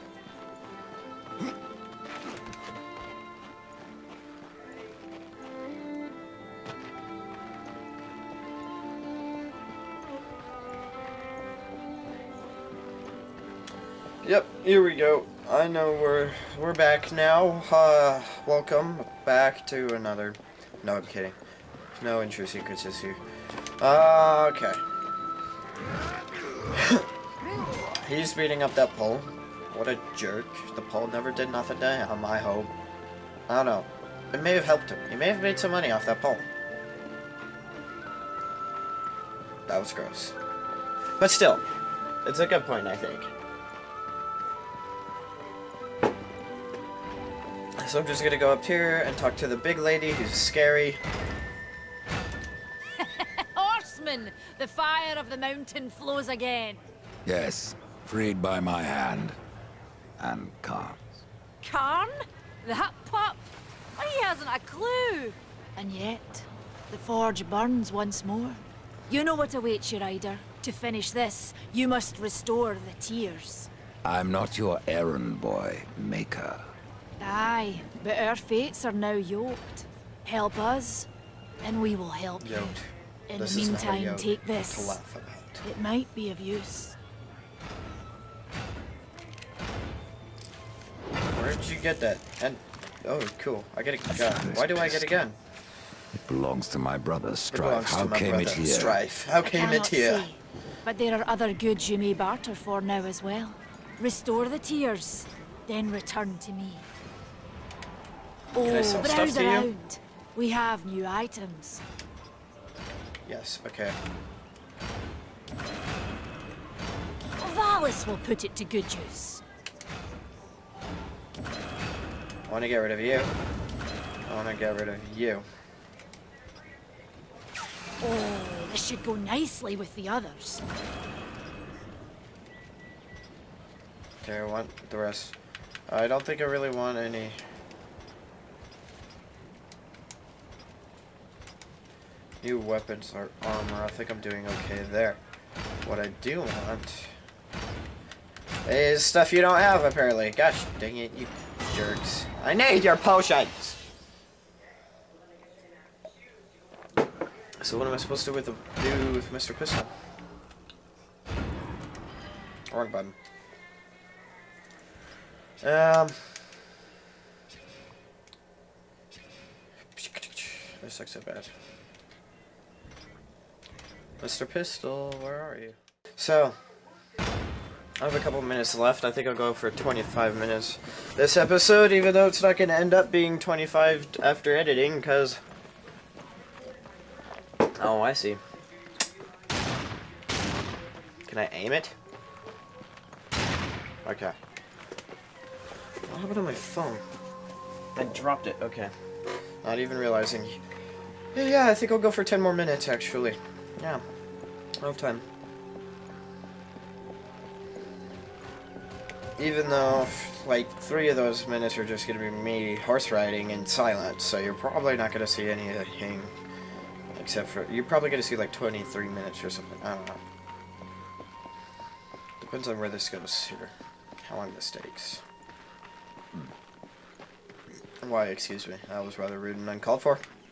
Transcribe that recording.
Yep, here we go. I know we're we're back now. Uh, welcome back to another. No, I'm kidding. No intro secrets this here. Uh, okay. He's beating up that pole. What a jerk. The pole never did nothing to him, I hope. I don't know. It may have helped him. He may have made some money off that pole. That was gross. But still, it's a good point, I think. So I'm just gonna go up here and talk to the big lady who's scary. Horseman! the fire of the mountain flows again. Yes, freed by my hand. And Karn's. Karn? That pup? He hasn't a clue. And yet, the forge burns once more. You know what awaits you, Rider. To finish this, you must restore the tears. I'm not your errand boy, Maker. Aye, but our fates are now yoked. Help us, and we will help Yoked. you. In This the is not a meantime, take this. It might be of use. Where'd you get that? And oh, cool. I get a uh, gun. Why do I get a gun? It belongs to my brother Strife. How came brother, it here? Strife. How I came it here? say, but there are other goods you may barter for now as well. Restore the tears, then return to me. Oh, Can I sell stuff browse to you? We have new items. Yes. Okay. Valis will put it to good use. I want to get rid of you. I want to get rid of you. Oh, this should go nicely with the others. Okay, I want the rest. I don't think I really want any. New weapons or armor. I think I'm doing okay there. What I do want is stuff you don't have, apparently. Gosh dang it, you jerks. I need your potions! So what am I supposed to do with, the, do with Mr. Pistol? Wrong button. Um. This looks so bad. Mr. Pistol, where are you? So, I have a couple minutes left. I think I'll go for 25 minutes this episode, even though it's not going to end up being 25 after editing, because... Oh, I see. Can I aim it? Okay. What happened to my phone? I dropped it. Okay. Not even realizing. Yeah, yeah, I think I'll go for 10 more minutes, actually. Yeah. Have time. Even though, like, three of those minutes are just going to be me horse riding in silence, so you're probably not going to see anything except for... You're probably going to see, like, 23 minutes or something. I don't know. Depends on where this goes here. How long this takes. Why, excuse me. That was rather rude and uncalled for.